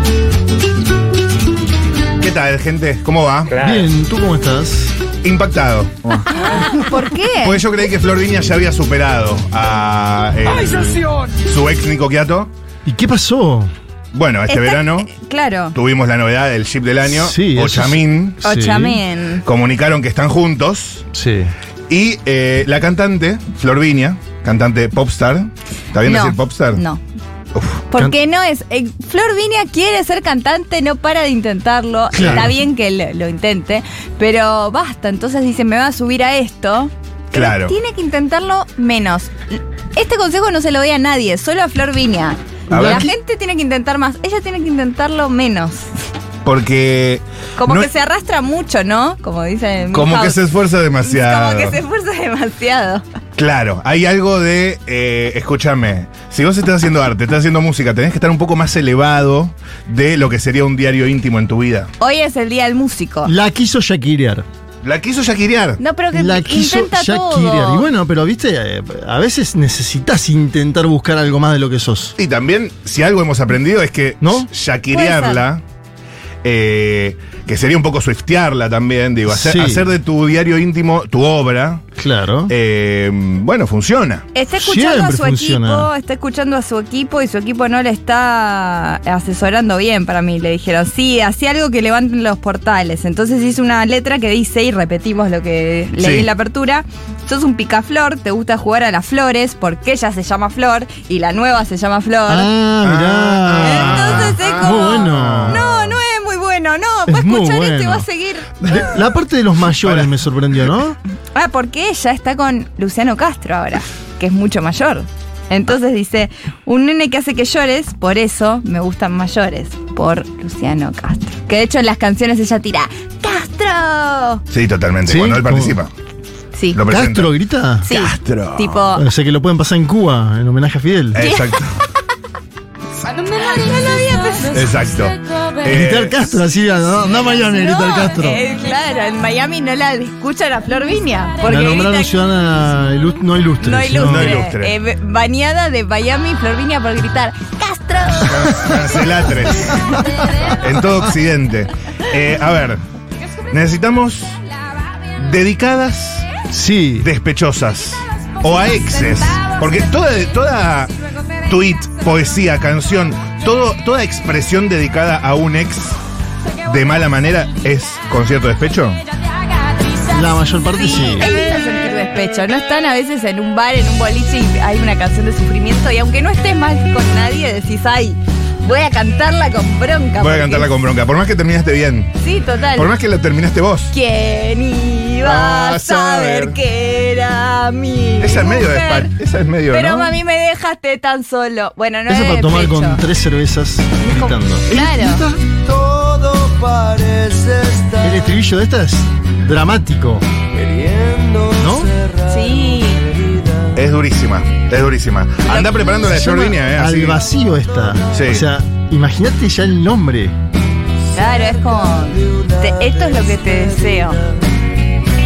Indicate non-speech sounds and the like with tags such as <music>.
¿Qué tal, gente? ¿Cómo va? Claro. Bien, ¿tú cómo estás? Impactado. Ah, ¿Por qué? <laughs> Porque yo creí que Flor Viña ya había superado a eh, su ex Nico Quiato. ¿Y qué pasó? Bueno, este Está- verano eh, Claro. tuvimos la novedad del chip del año. Sí, eso es- Ochamin. Sí. Ochamín. Comunicaron que están juntos. Sí. Y eh, la cantante, Flor Viña, cantante popstar. ¿Está bien no, decir popstar? No. Uf. Porque no es. eh, Flor Viña quiere ser cantante, no para de intentarlo. Claro. Está bien que lo, lo intente, pero basta. Entonces dice, me va a subir a esto. Pero Claro. Tiene que intentarlo menos. Este consejo no se lo doy a nadie, solo a Flor Viña. A ver. La gente tiene que intentar más, ella tiene que intentarlo menos. Porque. Como no- que se arrastra mucho, ¿no? Como dice en como que Milhouse. se esfuerza demasiado. Como que se esfuerza demasiado. Claro, hay algo de, eh, escúchame, si vos estás haciendo arte, estás haciendo música, tenés que estar un poco más elevado de lo que sería un diario íntimo en tu vida. Hoy es el día del músico. La quiso Shakirear. La quiso Shakirear. No, pero que La quiso intenta Shakirear. todo. Y bueno, pero viste, eh, a veces necesitas intentar buscar algo más de lo que sos. Y también, si algo hemos aprendido es que ¿No? Shakirearla, eh, que sería un poco swiftearla también, digo, hacer, Sí. hacer de tu diario íntimo tu obra, Claro. eh, bueno, funciona. Está escuchando Siempre a su funciona. equipo, está escuchando a su equipo y su equipo no le está asesorando bien para mí. Le dijeron, sí, hacía algo que levanten los portales. Entonces hice una letra que dice, y repetimos lo que leí Sí. en la apertura, sos un picaflor, te gusta jugar a las flores porque ella se llama Flor y la nueva se llama Flor. ah, mirá. Entonces es Muy como, bueno. No, no es muy bueno, no, Es va a muy escuchar esto y bueno. va a seguir. De- la parte de los mayores me sorprendió, ¿no? Ah, porque ella está con Luciano Castro ahora, que es mucho mayor. Entonces dice, un nene que hace que llores, por eso me gustan mayores, por Luciano Castro. Que de hecho en las canciones ella tira, ¡Castro! Sí, totalmente, Sí, cuando él como- participa. Sí, Lo presenta. ¿Castro grita? sí. Castro. Tipo, O sea que lo pueden pasar en Cuba, en homenaje a Fidel. Exacto. Exacto. Eh, Gritar Castro, así, no, no Miami, gritar Castro. eh, claro, en Miami no la escuchan a Flor Viña. Porque La nombraron grita- ciudadana ilus- no ilustre. no sino- ilustre. No ilustre. Eh, b- bañada de Miami, Flor Viña por gritar, ¡Castro! Cancelatres. en todo Occidente. Eh, a ver, necesitamos dedicadas Sí. despechosas o a exes. Porque toda, toda tweet, poesía, canción, todo, toda expresión dedicada a un ex de mala manera es concierto despecho. La mayor parte sí. Evita sentir despecho. No están a veces en un bar, en un boliche y hay una canción de sufrimiento y aunque no estés mal con nadie, decís, ay, voy a cantarla con bronca. Voy a porque- cantarla con bronca. Por más que terminaste bien, Sí, total. por más que la terminaste vos. ¿Quién iba Ah, a saber saber. que era mi Esa es medio mujer? despacho. Esa es medio. Pero ¿no? mami, me dejaste tan solo. Bueno, no Eso es para tomar despecho. con tres cervezas gritando. Claro. Todo parece El estar estribillo de esta es dramático. queriendo ¿No? cerrar Sí. mi herida. Es durísima, es durísima. Anda preparando la Se llama Jordinia, eh. así. Al vacío esta. Sí. O sea, imagínate ya el nombre. Claro, es como. te- esto es lo que te deseo.